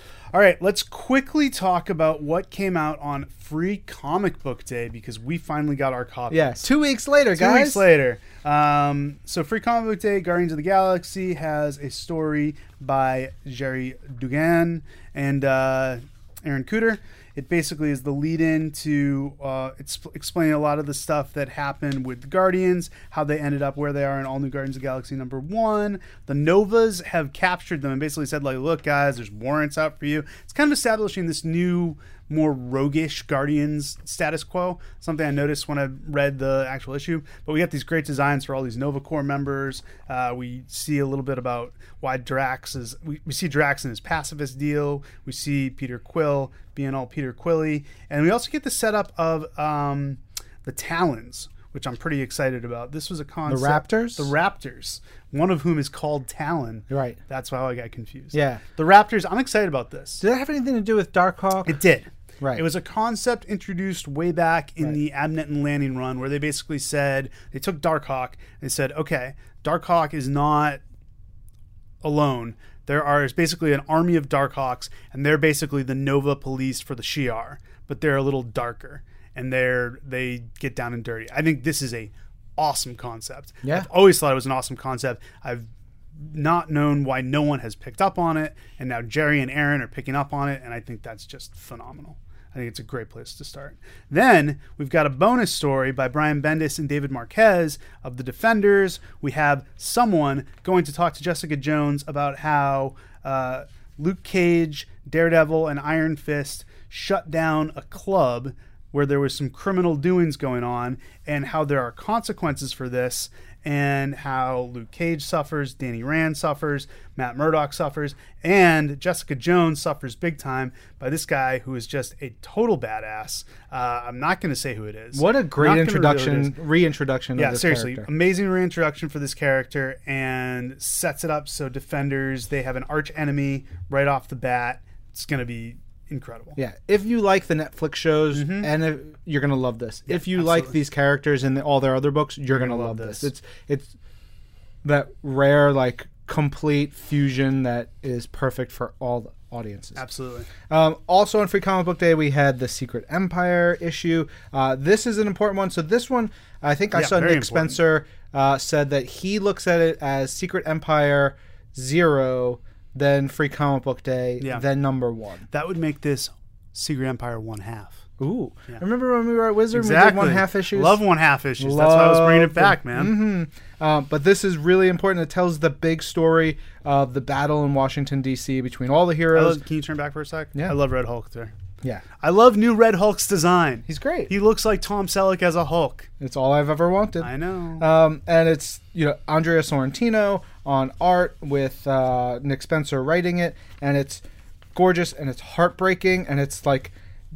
All right, let's quickly talk about what came out on Free Comic Book Day because we finally got our copy. Yeah. Two weeks later, Two guys. weeks later. Um, so, Free Comic Book Day, Guardians of the Galaxy has a story by Gerry Duggan and uh, Aaron Kuder. It basically is the lead in to uh, it's explaining a lot of the stuff that happened with the Guardians, how they ended up where they are in All New Guardians of Galaxy number one. The Novas have captured them and basically said, like, look, guys, there's warrants out for you. It's kind of establishing this new more roguish Guardians status quo. Something I noticed when I read the actual issue. But we got these great designs for all these Nova Corps members. Uh, we see a little bit about why Drax is. We, we see Drax in his pacifist deal. We see Peter Quill being all Peter Quilly, and we also get the setup of um, the Talons. Which I'm pretty excited about. This was a concept. The Raptors? The Raptors. One of whom is called Talon. Right. That's how I got confused. Yeah. The Raptors. I'm excited about this. Did that have anything to do with Darkhawk? It did. Right. It was a concept introduced way back in Right. the Abnett and Lanning run where they basically said they took Darkhawk and they said, okay, Darkhawk is not alone. There are basically an army of Darkhawks, and they're basically the Nova police for the Shi'ar, but they're a little darker and they're they get down and dirty. I think this is a awesome concept. Yeah. I've always thought it was an awesome concept. I've not known why no one has picked up on it, and now Gerry and Aaron are picking up on it, and I think that's just phenomenal. I think it's a great place to start. Then we've got a bonus story by Brian Bendis and David Marquez of the Defenders. We have someone going to talk to Jessica Jones about how uh, Luke Cage, Daredevil, and Iron Fist shut down a club where there was some criminal doings going on, and how there are consequences for this, and how Luke Cage suffers, Danny Rand suffers, Matt Murdock suffers, and Jessica Jones suffers big time by this guy who is just a total badass. Uh, I'm not going to say who it is. what a great gonna reveal who it is. introduction, reintroduction Yeah, of this seriously, character. amazing reintroduction for this character, and sets it up so defenders they have an arch enemy right off the bat. It's going to be incredible. Yeah, if you like the Netflix shows, Mm-hmm. and if, you're gonna love this. if you like these characters and all their other books, you're, gonna, love, this. this. It's it's that rare like complete fusion that is perfect for all the audiences. Absolutely. Um, also on Free Comic Book Day, we had the Secret Empire issue. Uh, this is an important one. So this one, I think I Yeah, saw Nick important. Spencer uh, said that he looks at it as Secret Empire zero, then Free Comic Book Day, Yeah. then number one. That would make this Secret Empire one half. Ooh, remember when we were at Wizard? and We did one half issues. Love one half issues. That's why I was bringing it back, man. Um, but this is really important. It tells the big story of the battle in Washington D.C. between all the heroes. love, can you turn back for a sec? Yeah. I love Red Hulk there. Yeah, I love new Red Hulk's design. he's great. He looks like Tom Selleck as a Hulk. it's all I've ever wanted. I know. Um, and it's you know Andrea Sorrentino on art with uh, Nick Spencer writing it, and it's gorgeous and it's heartbreaking and it's like